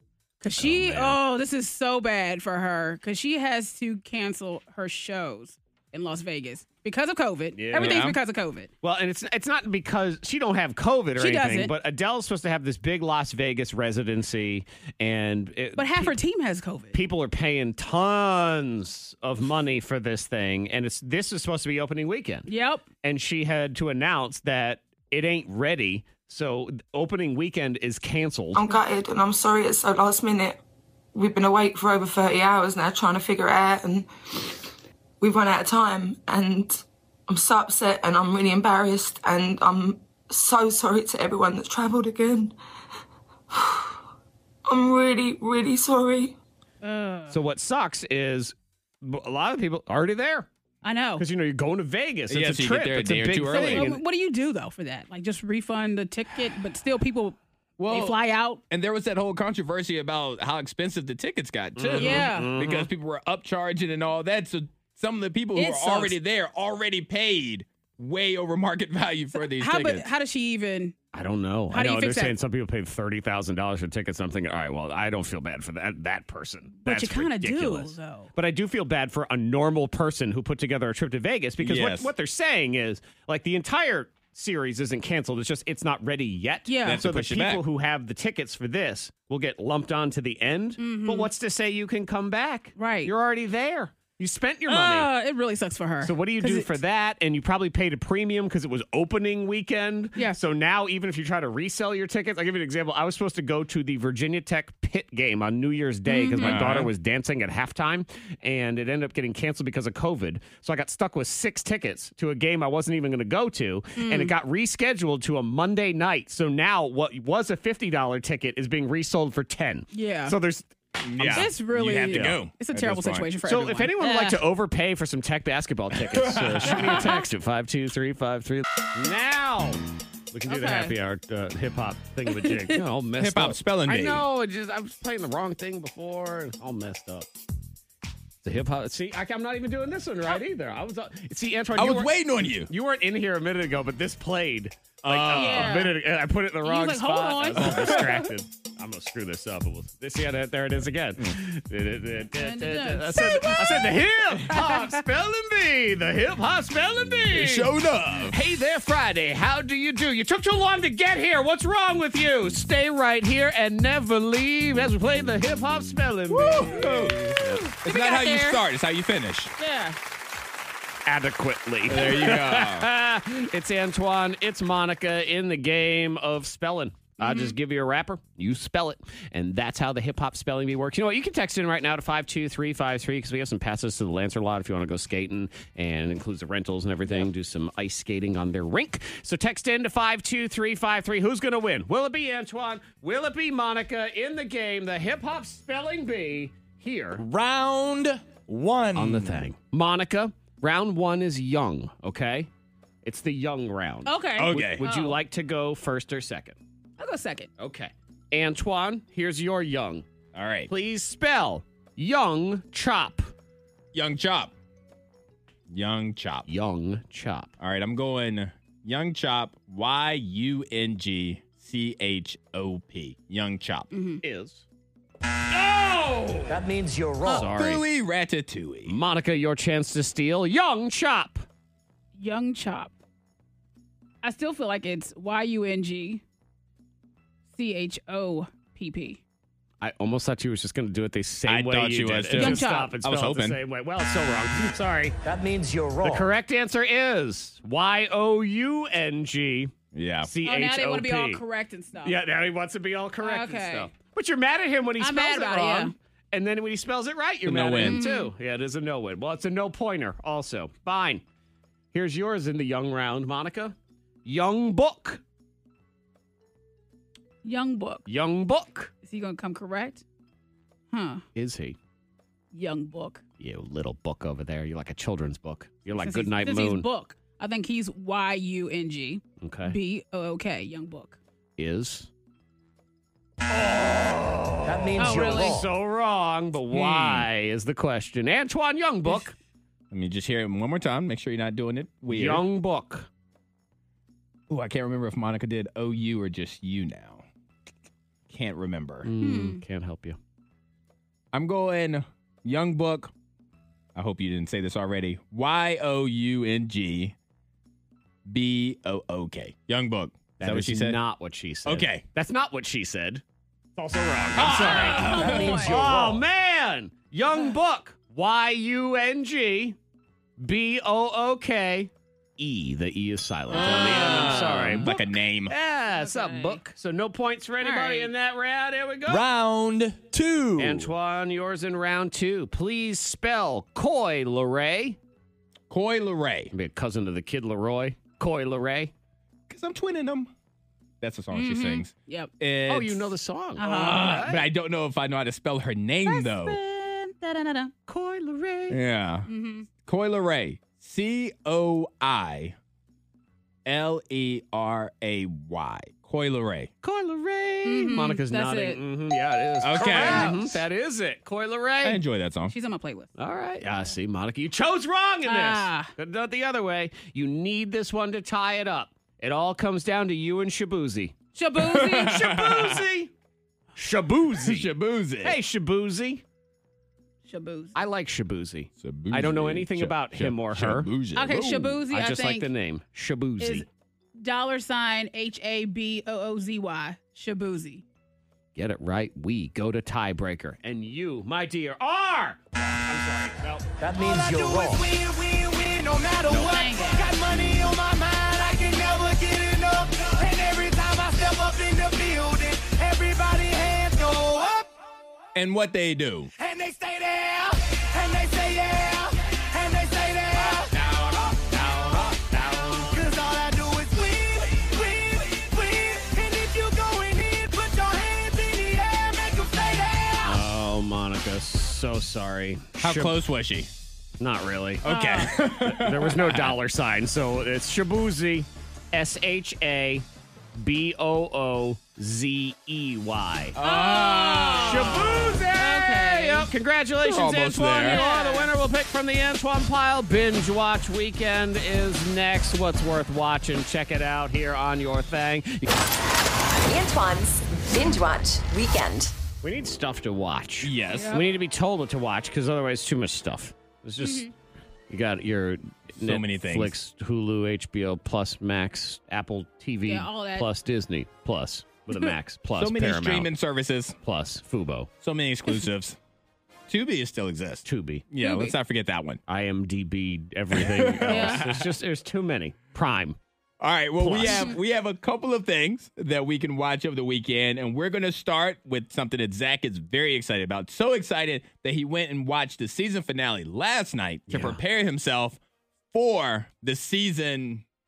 Cause she, oh, this is so bad for her. Cause she has to cancel her shows in Las Vegas because of COVID. Yeah. Everything's Yeah. because of COVID. Well, and it's it's not because she don't have COVID or She anything, doesn't. but Adele's supposed to have this big Las Vegas residency, and it, But half her team has COVID. people are paying tons of money for this thing, and it's this is supposed to be opening weekend, yep. and she had to announce that it ain't ready, so th- opening weekend is canceled. Um, I'm gutted and I'm sorry it's so last minute. We've been awake for over 30 hours now trying to figure it out and we've run out of time and I'm so upset and I'm really embarrassed and I'm so sorry to everyone that's travelled again. I'm really, really sorry. So what sucks is b- a lot of people are already there I know. because you know you're going to Vegas. It's Yeah, a so you get trip. there a it's a day or big two early. thing. Well, what do you do though for that? Like just refund the ticket, but still people they Well, fly out. And there was that whole controversy about how expensive the tickets got too. Yeah. Mhm. Because people were upcharging and all that. So some of the people who It were sucks. already there already paid way over market value for these How but tickets. how does she even? I don't know. How I do know you they're fix that? saying some people paid thirty thousand dollars for tickets. I'm thinking, all right, well, I don't feel bad for that that person. But you kind kinda of do, though. But I do feel bad for a normal person who put together a trip to Vegas because Yes. what what they're saying is like the entire series isn't canceled. It's just it's not ready yet. Yeah. They have to So the push it people back. who have the tickets for this will get lumped on to the end. But what's to say you can come back? Mm-hmm. Right. You're already there. You spent your money. Uh, it really sucks for her. So what do you 'Cause do it- for that? And you probably paid a premium because it was opening weekend. Yeah. So now even if you try to resell your tickets, I'll give you an example. I was supposed to go to the Virginia Tech Pitt game on New Year's Day because my Mm-hmm. Uh-huh. daughter was dancing at halftime, and it ended up getting canceled because of COVID. So I got stuck with six tickets to a game I wasn't even going to go to, Mm. and it got rescheduled to a Monday night. So now what was a fifty dollar ticket is being resold for ten. Yeah. So there's. Yeah. It's really It's a terrible situation for so everyone. if anyone would like Ugh. to overpay for some tech basketball tickets, uh, shoot me a text at 52353. Now! We can do the Okay. happy hour uh, hip hop thing of a jig. all messed Hip-hop up. spelling I bee. know. it Just I was playing the wrong thing before. and All messed up. The hip hop. See, I, I'm not even doing this one right either. I was. Uh, see, Antoine, I you was weren't- waiting on you. You weren't in here a minute ago, but this played like Oh. a, Yeah. a minute. ago. I put it in the You wrong was like, spot. "Hold I on." was all distracted. I'm gonna screw this up. It was, see, yeah, there it is again. Mm. I said, I said the hip hop spelling bee. The hip hop spelling bee. It showed up. Hey there, Friday. How do you do? You took too long to get here. What's wrong with you? Stay right here and never leave as we play the hip hop spelling bee. It's not how you start, it's how you finish. Yeah. adequately. There you go. it's Antoine, it's Monica in the game of spelling. I just give you a rapper, you spell it, and that's how the hip hop spelling bee works. You know what? You can text in right now to five two three five three because we have some passes to the Lancer lot if you want to go skating, and it includes the rentals and everything. Do some ice skating on their rink. So text in to five two three five three. Who's gonna win? Will it be Antoine? Will it be Monica in the game? The hip hop spelling bee here. Round one. On the thing. Monica, round one is young, okay? It's the young round. Uh, Okay. Okay. Would, would you Oh. like to go first or second? I'll go second. Okay. Antoine, here's your young. All right. Please spell young chop. Young chop. Young chop. Young chop. All right, I'm going young chop. Y U N G C H O P. Young chop. Mm-hmm. Is. Oh! That means you're wrong. Sorry. Fully ratatouille. Monica, your chance to steal young chop. Young Chop. I still feel like it's Y U N G C H O P P. I almost thought you was just going to do it the same I way thought you you did was it. too. Just Young chop. stop and I spell was it the hoping. same way. Well, it's so wrong. Sorry. That means you're The correct answer is Y O U N G Yeah. C Oh, now H they O want to be all P. correct and stuff. Yeah, now he wants to be all correct Oh. Okay. and stuff. But you're mad at him when he I'm spells mad about it Mm-hmm. it, wrong. yeah. And then when he spells it right, you're a mad at him no-win. too. Yeah, it is a no win. Well, it's a no pointer also. Fine. Here's yours in the young round, Monica. Young book. Young Book. Young book. Is he going to come correct? Huh. Is he? Young Book. You little book over there. You're like a children's book. You're like Since he's- Goodnight since Moon. He's book. I think he's Y U N G okay. B O O K. Young Book. is. That means Oh, you're really? Hmm. wrong. So wrong, but why is the question? Antoine Young book. Let me just hear it one more time. Make sure you're not doing it weird. Young book. Oh, I can't remember if Monica did OU or just you now. Can't remember. Mm. Hmm. Can't help you. I'm going Young Book. I hope you didn't say this already. Y O U N G B O O K. Young Book. Is that, what is she said? Not what she said. Okay. That's not what she said. It's also wrong. I'm sorry. That means oh man, Young Book. Y U N G B O O K E. The E is silent. on the end. Ah. I'm sorry. Like a Book. name. Yeah, it's a book. So no points for anybody right. in that round. Here we go. Round two. Antoine, yours in round two. Please spell Coy Leray. Coy Leray. Be a cousin to the kid Leroy. Coy Leray. Because I'm twinning them. That's the song she sings. Yep. Mm-hmm. Oh, It's- you know the song. Uh, but I don't know if I know how to spell her name, though. Da-da-da-da. Coy Leray. Yeah. Mhm. Coy Leray. C O I L E R A Y. Coy Leray. Coy Leray. Monica's that's nodding. it. Mhm, Yeah, Mm-hmm. it is. Okay. Correct. Mhm, That is it. Coy Leray. I enjoy that song. She's on my playlist. All right. I see, Monica. You chose wrong in this. Ah. Could have done it the other way. You need this one to tie it up. It all comes down to you and Shaboozy. Shaboozy. Shaboozy. Shaboozy. Shaboozy. hey, Shaboozy. Shaboozy. I like Shaboozy. Shaboozy. I don't know anything about him or her. Shaboozy. Okay, Ooh. Shaboozy. I I just like think the name Shaboozy. is dollar sign H A B O O Z Y. Shaboozy. Get it right. We go to tiebreaker, and you, my dear, are. I'm sorry. No. That means you're wrong. Dang it. And what they do. Oh my sorry. How close was she? Not really. Ah. Okay. there was no dollar sign, so it's Shabuzi, S H A B O O Z E Y. Shabuzi! Okay. Yep. Congratulations, Oh. Almost Antoine. there. You are the winner. We'll pick from the Antoine pile. Binge watch weekend is next. What's worth watching? Check it out here on your thing. Antoine's Binge Watch Weekend. We need stuff to watch. Yes. Yep. We need to be told what to watch because otherwise, too much stuff. It's just Mm-hmm. you got your So many things. Netflix, Hulu, HBO Plus, Max, Apple TV Yeah, all that. Plus, Disney Plus with a Max Plus, so many Paramount streaming services. Plus, Fubo, So many exclusives. Tubi still exists. Tubi, Yeah, Tubi. let's not forget that one. IMDb, everything else. Yeah. There's just there's too many. Prime. All right. Well, we Plus. have we have a couple of things that we can watch over the weekend, and we're gonna start with something that Zach is very excited about. So excited that he went and watched the season finale last night to Yeah. prepare himself for the season